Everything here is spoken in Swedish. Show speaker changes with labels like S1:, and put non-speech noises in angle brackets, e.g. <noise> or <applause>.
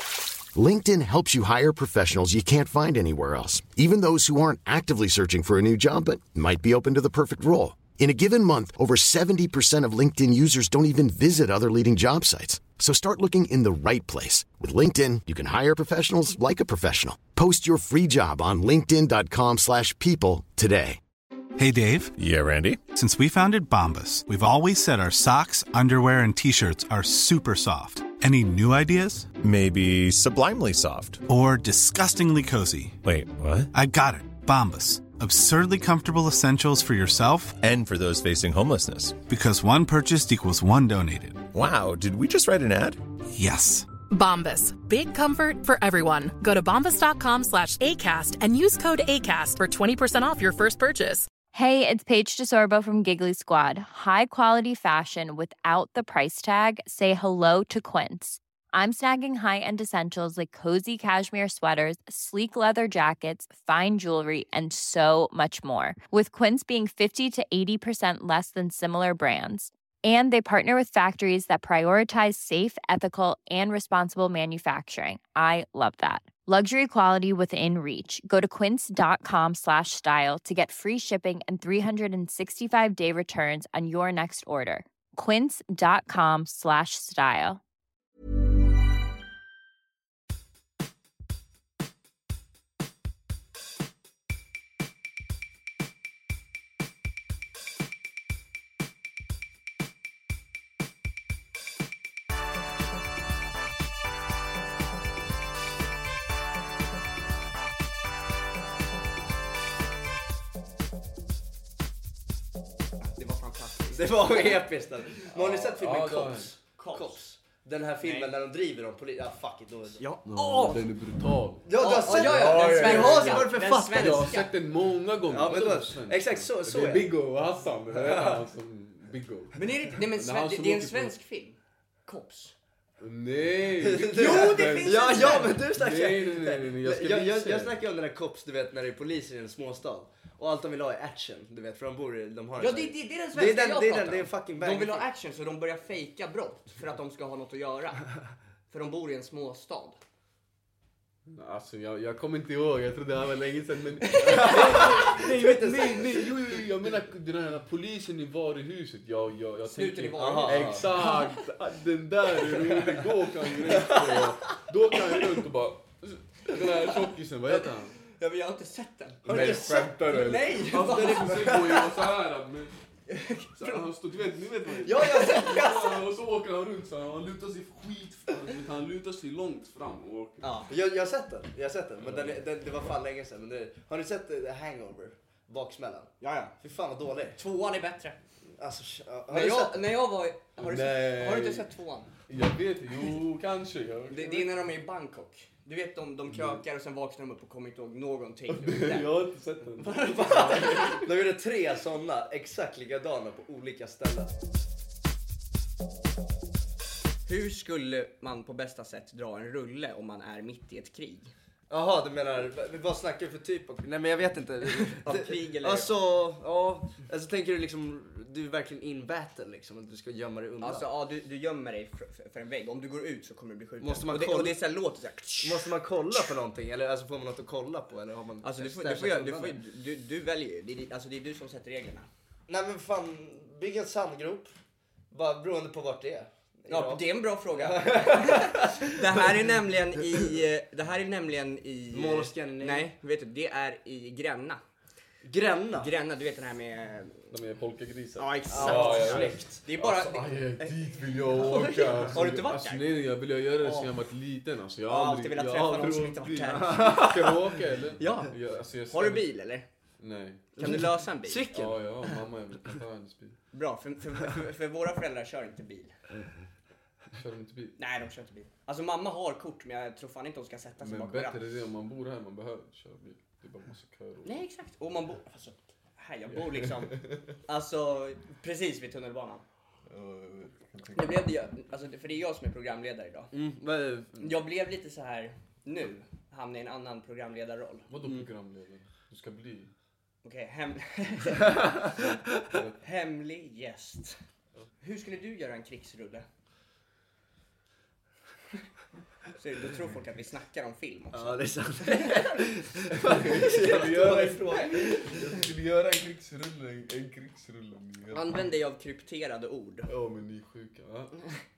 S1: LinkedIn helps you hire professionals you can't find anywhere else, even those who aren't actively searching for a new job but might be open to the perfect role. In a given month, over 70% of LinkedIn users don't even visit other leading job sites. So start looking in the right place. With LinkedIn, you can hire professionals like a professional. Post your free job on linkedin.com/people slash people today.
S2: Hey, Dave.
S3: Yeah, Randy.
S2: Since we founded Bombus, we've always said our socks, underwear, and t shirts are super soft. Any new ideas?
S3: Maybe sublimely soft.
S2: Or disgustingly cozy.
S3: Wait, what?
S2: I got it. Bombus. Absurdly comfortable essentials for yourself
S3: And for those facing homelessness.
S2: because one purchased equals one donated.
S3: Wow, did we just write an ad?
S2: Yes.
S4: Bombas. Big comfort for everyone. Go to bombas.com slash ACAST and use code ACAST for 20% off your first purchase.
S5: Hey, it's Paige DeSorbo from Giggly Squad. High quality fashion without the price tag. Say hello to Quince. I'm snagging high-end essentials like cozy cashmere sweaters, sleek leather jackets, fine jewelry, and so much more. With Quince being 50 to 80% less than similar brands. And they partner with factories that prioritize safe, ethical, and responsible manufacturing. I love that. Luxury quality within reach. Go to quince.com slash style to get free shipping and 365 day returns on your next order. Quince.com slash style.
S6: Det var fantastiskt. <laughs> Det var episkt. Men har ni sett filmen
S7: Ja, det har
S6: Cops? Cops? Den här filmen när de driver om polisen. Ja, fuck it. Då.
S7: Ja, den är brutal.
S6: Ja, du har sett
S8: ja, ja, den
S6: den? Vi
S8: svenska.
S6: har så varit
S8: Den
S6: författare.
S8: svenska.
S6: Ja,
S7: Jag har sett den många gånger.
S6: men
S7: Inte
S6: då-
S7: bara sen.
S6: exakt så, så
S7: det
S6: är
S7: är
S6: det.
S7: Biggo och Hassan. Det är han som Biggo.
S8: Men är det, nej, men
S7: Men han
S8: sven, det,
S7: som
S8: det är en
S7: åker på-
S8: svensk film? Cops?
S7: <laughs> Nej!
S6: <laughs> Jo,
S8: det finns
S6: Ja,
S8: en
S6: ja,
S8: svensk.
S6: men du snackar...
S7: Nej, nej, nej, nej, nej, jag ska
S6: jag, jag,
S7: visa
S6: jag
S7: er.
S6: snackar om den där Cops, du vet, när det är poliser i en småstad. Och allt de vill ha är action, du vet, för de bor i... De har en
S8: Ja
S6: sån-
S8: det, det, det är den svenska
S6: det är den,
S8: jag
S6: det är
S8: pratar
S6: den, det är
S8: om.
S6: fucking
S8: De
S6: bang.
S8: vill ha action så de börjar fejka brott för att de ska ha något
S6: <laughs>
S8: att göra. För de bor i en småstad.
S7: Alltså jag, jag kommer inte ihåg, jag trodde det här var länge sedan <laughs> men... nej,
S6: Du vet
S7: nej,
S6: inte
S7: nej, nej, jo, jo, jag menar den här polisen i varuhuset. Jag, jag, jag
S8: Snuten i
S7: tänker-
S8: varuhuset.
S7: Exakt! Den där är rolig, då kan jag ju runt på... Då kan jag ju runt och bara... Den här tjockisen, vad heter han?
S8: Ja, men jag har inte sett den.
S6: Har du
S7: Nej,
S6: inte sett
S7: skämtar du?
S8: Nej!
S7: Han går ju och så här.
S8: <laughs>
S7: Men, så här, han står, du vet, ni vet vad jag
S6: Ja, jag har sett
S7: Och så åker han runt så här, han lutar sig skit fram. du vet, Han lutar sig långt fram och åker.
S6: Ja, jag, jag har sett den. Jag har sett den. Men den, är- den, det var fan länge sedan. Men det, har ni sett eh, The Hangover? Baksmällan?
S8: Ja, ja.
S6: Fy fan vad dålig.
S8: Tvåan är bättre.
S6: Alltså, sh- ja, har
S8: När
S6: du sett
S8: jag,
S6: den?
S8: när jag var... Har
S7: Nej.
S8: du, sett, har du inte sett tvåan?
S7: Jag vet inte, jo kanske. Jag,
S8: Det, det är när de är i Bangkok. Du vet de,
S6: Mm.
S8: de krökar och sen vaknar de upp och kommer inte ihåg någonting.
S6: <laughs>
S7: jag har inte sett den.
S6: De gjorde tre sådana exakt likadana på olika ställen.
S8: Hur skulle man på bästa sätt dra en rulle om man är mitt i ett krig?
S6: Jaha, du menar, v- vad snackar vi för typ av Nej men jag vet <laughs> inte.
S8: Av
S6: Det-
S8: krig eller-
S6: Alltså, ja. Alltså tänker du liksom, du är verkligen in battle liksom? Att du ska gömma dig undan?
S8: Alltså ja, du, du gömmer dig för, för- för en vägg. Om du går ut så kommer du bli skjuten.
S6: Måste man
S8: och, det,
S6: kolla-
S8: och det är såhär låter såhär.
S6: Måste man kolla på någonting eller alltså, får man något att kolla på? Eller har man
S8: Alltså du får, du
S6: stashat
S8: får, göra- du,
S6: undan
S8: får
S6: det?
S8: du, du väljer ju. Det, är di- alltså, det är du som sätter reglerna.
S6: Nej men fan, bygg en sandgrop. Bara beroende på vart det är.
S8: Ja, det är en bra fråga. <laughs> det här är nämligen i... Det här är nämligen i...
S6: Mall of Scandinavia.
S8: Nej, vet du. Det är i Gränna.
S6: Gränna.
S8: Gränna, du vet den här med...
S7: De är polkagrisar.
S8: Ja, exakt.
S7: Ja, jag vet.
S6: Släkt.
S8: Det är bara...
S7: Alltså, aj, dit vill jag åka. Alltså,
S8: Har du inte varit
S7: alltså,
S8: där?
S7: Nej, nej, jag vill göra det sen jag var liten. Alltså, jag
S8: Jag har alltid velat
S7: jag
S8: träffa
S7: har
S8: någon
S7: aldrig
S8: som inte varit
S7: åkt dit. Ska jag åka eller?
S8: Ja.
S7: Jag, alltså, jag
S8: har du
S7: ska-
S8: bil eller?
S7: Nej.
S8: Kan du lösa en bil?
S6: Cykel?
S7: Ja, ja, mamma jag vill ta hennes bil.
S8: Bra, för, för, för, för våra föräldrar kör inte bil.
S7: Kör de inte bil?
S8: Nej, de kör inte bil. Alltså mamma har kort, men jag tror fan inte hon ska sätta
S6: Alltså,
S8: sig
S7: Men
S8: bakom ratten.
S7: bättre är det om man bor här, man behöver inte köra bil. Det är bara massa köer. och-
S8: Nej, exakt. Och man bor... Alltså, här, jag bor liksom... Alltså, precis vid tunnelbanan.
S6: Mm.
S8: Nu blev det jag, alltså, för det är jag som är programledare idag.
S6: Vad-
S8: Jag blev lite så här nu hamnade jag i en annan programledarroll.
S6: Mm.
S7: Vadå programledare? Du ska bli?
S8: Okej,
S6: <laughs>
S8: hem... hemlig gäst. Hur skulle du göra en krigsrulle? Så då tror folk att vi snackar om film också.
S6: Ja, det är
S8: <laughs>
S6: sant.
S7: Skulle göra en, jag skulle göra en krigsrulle, en, en krigsrulle. ni vet.
S8: Använd dig av krypterade ord.
S7: Ja men ni är sjuka. Ja,
S6: <laughs>